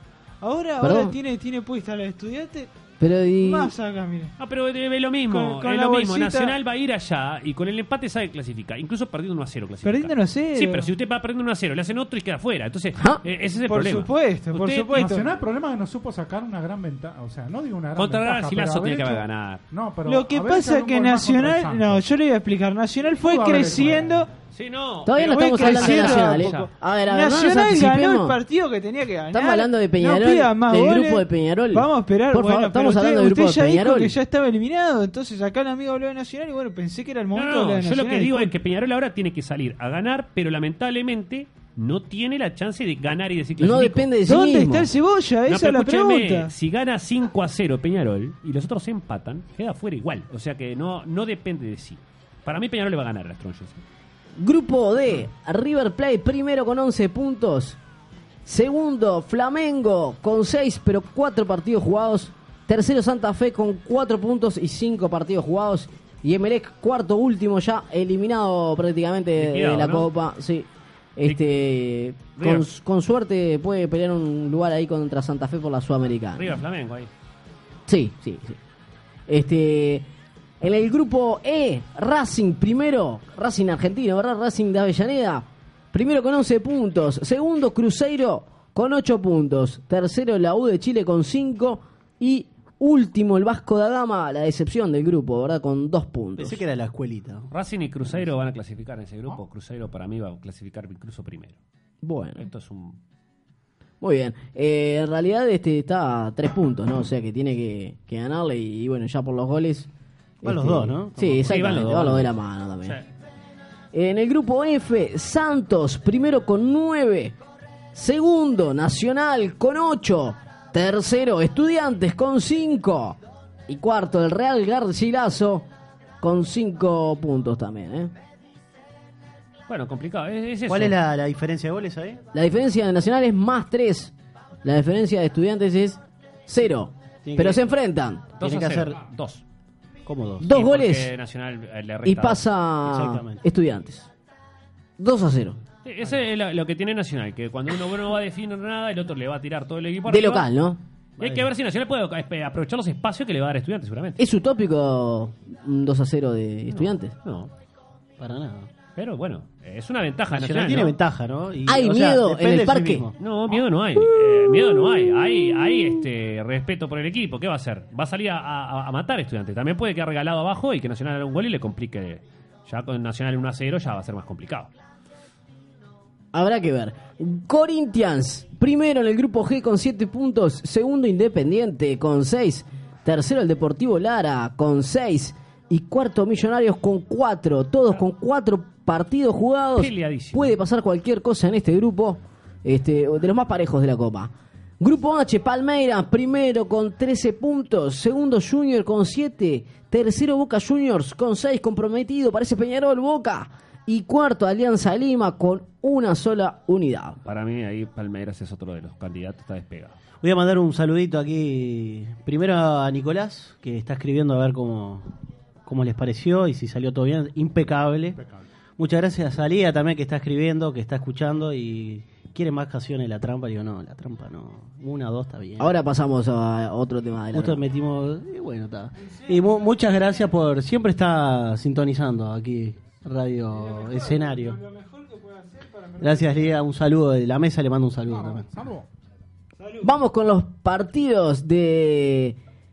ahora, ahora Perdón. tiene, tiene puesta la de estudiantes. Pero y. Más acá, mire. Ah, pero es lo mismo. Con- con es la lo mismo. bolsita. Nacional va a ir allá y con el empate sabe que clasifica. Incluso perdiendo 1 a 0 clasifica. Perdiendo 1 a 0. Sí, pero si usted va perdiendo 1 a 0, le hacen otro y queda fuera. Entonces, Ah. eh, ese es el Por problema. supuesto, por Usted- supuesto. Nacional el problema es que no supo sacar una gran ventaja. O sea, no digo una gran Contra ventaja. Racing pero Lazo haber tiene que hecho- ganar. No, pero Lo que haber pasa hecho es un que gol más contra el Nacional. Santos. No, yo le voy a explicar. Nacional fue Pudo haber hecho creciendo. algo. Sí, no. Todavía no pero- estamos voy hablando de creciendo Nacional, a ¿eh? poco. A ver, a ver, no nos Nacional ganó anticipemos. el partido que tenía que ganar. Estamos hablando de Peñarol, No pida más del goles. grupo de Peñarol. Vamos a esperar. Por bueno, favor, pero estamos usted, hablando del grupo usted de ya dijo Peñarol. que ya estaba eliminado. Entonces acá el amigo habló de Nacional y bueno, pensé que era el No, momento no, de hablar de yo Nacional. lo que digo es que Peñarol ahora tiene que salir a ganar, pero lamentablemente no tiene la chance de ganar y decir clasifico. No depende de sí ¿Dónde mismo. está el cebolla? No, Esa es pero la escúcheme, pregunta. Si gana 5 a 0 Peñarol y los otros empatan, queda fuera igual. O sea que no, no depende de sí. Para mí Peñarol le va a ganar a las tronchas. Grupo D, River Plate primero con 11 puntos. Segundo, Flamengo con 6, pero 4 partidos jugados. Tercero, Santa Fe con 4 puntos y 5 partidos jugados. Y Emelec, cuarto, último, ya eliminado prácticamente de- de Liquidado, la ¿no? Copa. Sí. Este, River. con, con suerte puede pelear un lugar ahí contra Santa Fe por la Sudamericana. Arriba Flamengo ahí. Sí, sí, sí. Este, en el grupo E, Racing primero, Racing argentino, ¿verdad? Racing de Avellaneda, primero con 11 puntos. Segundo, Cruzeiro con 8 puntos. Tercero, la U de Chile con 5. Y último, el Vasco da Gama, la decepción del grupo, ¿verdad? Con 2 puntos. pensé que era la escuelita. Racing y Cruzeiro van a clasificar en ese grupo. Cruzeiro para mí va a clasificar incluso primero. Bueno, Esto es un. muy bien. Eh, en realidad este está a 3 puntos, ¿no? O sea que tiene que, que ganarle y, bueno, ya por los goles. Van los este, dos, ¿no? Sí, Sí, van los exactamente, dos, van los van de la los mano o también. sea, En el grupo F, Santos primero con 9. Segundo, Nacional con 8. Tercero, Estudiantes con 5. Y cuarto, el Real Garcilaso con 5 puntos también. ¿eh? bueno, complicado. Es, es eso. ¿Cuál es la, la diferencia de goles ahí? La diferencia de Nacional es más 3. La diferencia de Estudiantes es 0. Tiene Pero que- se enfrentan. Dos Tiene a que cero. hacer- dos. Como dos. Dos Sí, goles porque Nacional eh, le resta y dos. pasa Exactamente. Estudiantes. 2 a 0. Sí, Ese es lo, lo que tiene Nacional, que cuando uno no va a definir nada, el otro le va a tirar todo el equipo. De arriba. local, ¿no? Y hay que ver si Nacional puede espe- aprovechar los espacios que le va a dar estudiantes, seguramente. Es utópico un 2 a 0 de Estudiantes. No. Para nada. Pero bueno, eh, es una ventaja de Nacional Nacional. tiene ¿no? ventaja, ¿no? Y, Hay miedo en depende el de sí parque. mismo. No, miedo no hay. Eh, miedo no hay. Hay, hay este, respeto por el equipo. ¿Qué va a hacer? Va a salir a, a- a matar estudiantes. También puede quedar regalado abajo y que Nacional haga un gol y le complique. Ya con Nacional 1 a 0 ya va a ser más complicado. Habrá que ver. Corinthians, primero en el grupo G con 7 puntos. Segundo, Independiente con 6. Tercero, el Deportivo Lara con 6. Y cuarto, Millonarios con 4. Todos con 4 partidos jugados. Peleadísimo. Puede pasar cualquier cosa en este grupo. Este, de los más parejos de la Copa. Grupo H, Palmeiras, primero con 13 puntos. Segundo, Junior con 7. Tercero, Boca Juniors con 6. Comprometido, parece Peñarol, Boca. Y cuarto, Alianza Lima con una sola unidad. Para mí ahí Palmeiras es otro de los candidatos. Está despegado. Voy a mandar un saludito aquí. Primero a Nicolás, que está escribiendo a ver cómo, cómo les pareció y si salió todo bien. Impecable. Muchas gracias a Lía también, que está escribiendo, que está escuchando y ¿Quiere más canciones la trampa? Digo, no, la trampa no. Una, dos está bien. Ahora pasamos a otro tema de la Justo noche. metimos. Y bueno, está. Y mu- muchas gracias por. Siempre está sintonizando aquí Radio Escenario. Gracias, Lía. Un saludo de la mesa. Le mando un saludo también. Salvo. Vamos con los partidos de.